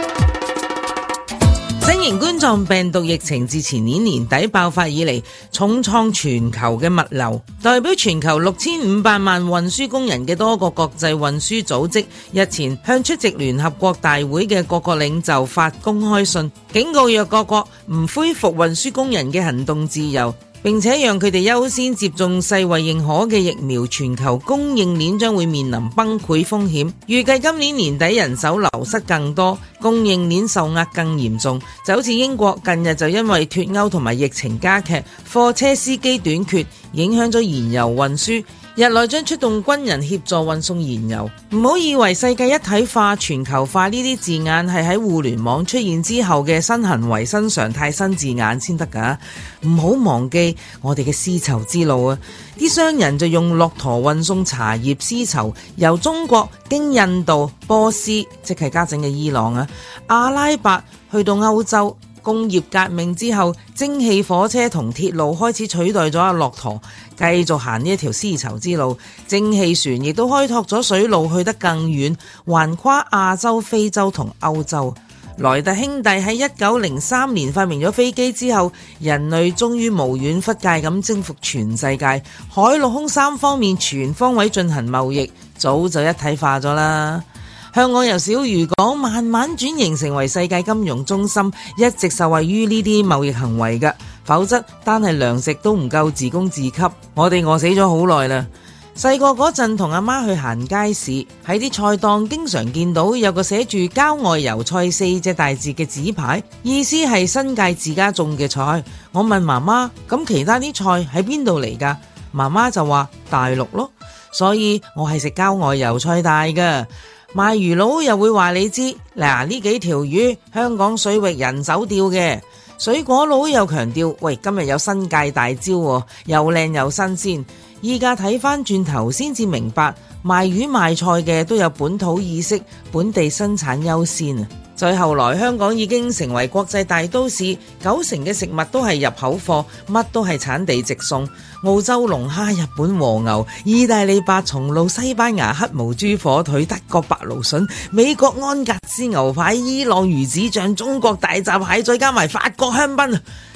新型冠狀病毒疫情自前年年底爆發以嚟，重創全球嘅物流，代表全球六千五百萬運輸工人嘅多個國際運輸組織日前向出席聯合國大會嘅各個領袖發公開信，警告若各國唔恢復運輸工人嘅行動自由。並且讓佢哋優先接種世衛認可嘅疫苗，全球供應鏈將會面臨崩潰風險。預計今年年底人手流失更多，供應鏈受壓更嚴重。就好似英國近日就因為脱歐同埋疫情加劇，貨車司機短缺，影響咗燃油運輸。日內將出動軍人協助運送燃油。唔好以為世界一體化、全球化呢啲字眼係喺互聯網出現之後嘅新行為、新常態、新字眼先得㗎。唔好忘記我哋嘅絲綢之路啊！啲商人就用駱駝運送茶葉、絲綢，由中國經印度、波斯，即係家陣嘅伊朗啊、阿拉伯去到歐洲。工業革命之後，蒸汽火車同鐵路開始取代咗阿駱駝，繼續行呢一條絲綢之路。蒸汽船亦都開拓咗水路，去得更遠，橫跨亞洲、非洲同歐洲。萊特兄弟喺一九零三年發明咗飛機之後，人類終於無遠弗屆咁征服全世界，海陸空三方面全方位進行貿易，早就一體化咗啦。香港由小漁港慢慢轉型成為世界金融中心，一直受惠於呢啲貿易行為嘅。否則單係糧食都唔夠自供自給，我哋餓死咗好耐啦。細個嗰陣同阿媽去行街市，喺啲菜檔經常見到有個寫住郊外油菜四隻大字嘅紙牌，意思係新界自家種嘅菜。我問媽媽：咁其他啲菜喺邊度嚟㗎？媽媽就話大陸咯。所以我係食郊外油菜大嘅。賣魚佬又會話你知，嗱呢幾條魚香港水域人手釣嘅。水果佬又強調，喂今日有新界大蕉喎，又靚又新鮮。依家睇翻轉頭先至明白，賣魚賣菜嘅都有本土意識，本地生產優先啊！再後來，香港已經成為國際大都市，九成嘅食物都係入口貨，乜都係產地直送。澳洲龍蝦、日本和牛、意大利白松露、西班牙黑毛豬火腿、德國白蘆筍、美國安格斯牛排、伊朗魚子醬、中國大閘蟹，再加埋法國香檳。啊